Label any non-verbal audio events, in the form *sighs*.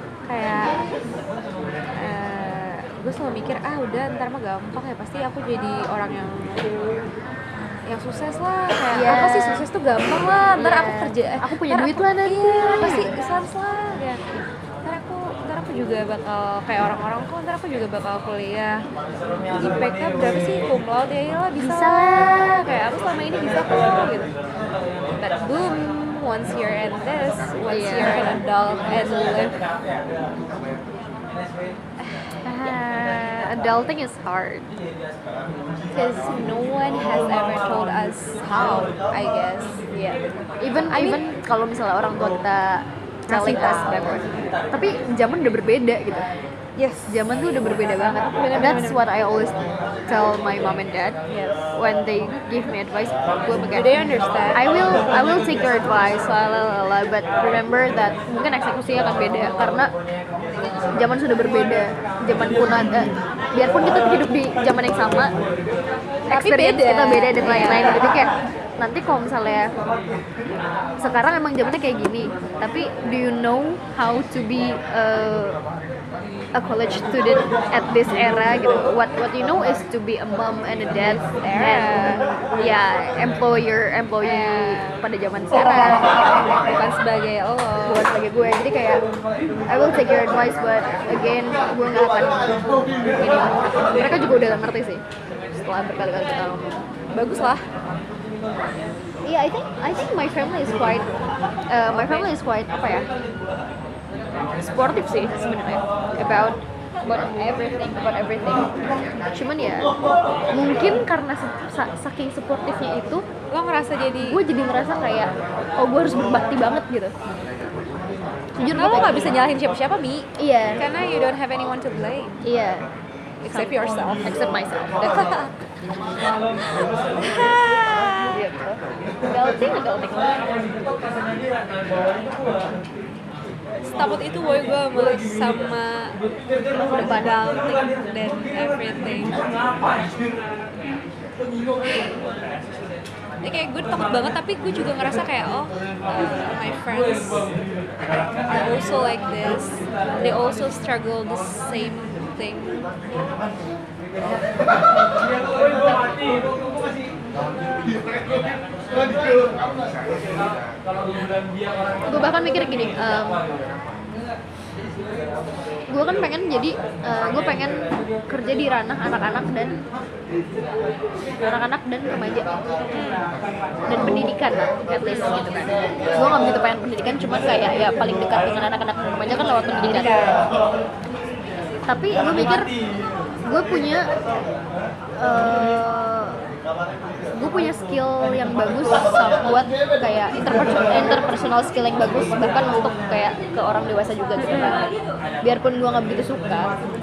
Kayak eh, gue selalu mikir ah udah ntar mah gampang ya pasti aku jadi orang yang yang sukses lah kayak Iya. apa sih sukses tuh gampang lah ntar Iya. aku kerja eh, Aku punya ntar duit lah nanti. iya, pasti sukses lah ya ntar aku ntar aku juga bakal kayak orang-orang kok ntar aku juga bakal kuliah IPK berapa sih cum laude ya iyalah bisa, Bisa lah kayak aku selama ini bisa kok gitu but boom once you're in this once Iya. you're an adult *sighs* and live Ah, adulting is hard. because no one has ever told us how I guess yeah Even I mean- even kalau misalnya orang tua kita telling Ngasih us tahu. backward. Tapi zaman udah berbeda gitu. yes Zaman tuh udah berbeda banget. Bener-bener. That's what I always tell my mom and dad yes when they give me advice. Gue do pakai they understand I will I will take your advice lalala, but remember that mungkin eksekusinya akan beda karena zaman sudah berbeda zaman kuno ada biarpun kita hidup di zaman yang sama Tapi experience beda. kita beda dan Iya. lain-lain jadi kayak nanti kalau misalnya sekarang emang zamannya kayak gini tapi do you know how to be uh, a college student at this era gitu what what you know is to be a mom and a dad and ya employer employee Yeah. pada zaman sekarang bukan sebagai lo buat sebagai gue jadi kayak I will take your advice but again gue nggak akan ini mereka juga udah ngerti sih setelah berkali-kali kita ngomong bagus lah Iya, I think I think my family is quite uh, my family is quite apa ya sportive sih sebenarnya about about everything about everything. Cuman ya mungkin karena se- sa- saking sportifnya itu, lo ngerasa jadi gue jadi ngerasa kayak oh gue harus berbakti banget gitu. Jujur Karena lo gue nggak bisa nyalahin siapa-siapa mi Iya karena you don't have anyone to blame iya except yourself *laughs* except myself. gitu. Adulting adulting. Setaput itu woy gue sama, sama adulting dan everything Ini kayak gue takut banget tapi gue juga ngerasa kayak oh uh, my friends are also like this they also struggle the same thing gue bahkan mikir gini gue kan pengen jadi gue pengen kerja di ranah anak-anak dan anak-anak dan remaja dan pendidikan lah at least gitu kan gue nggak begitu pengen pendidikan cuman kayak ya paling dekat dengan anak-anak dan remaja kan lewat pendidikan tapi gue mikir gue punya eh, gue punya skill yang bagus buat kayak interpersonal, interpersonal skill yang bagus bahkan untuk kayak ke orang dewasa juga gitu kan biarpun gue nggak begitu suka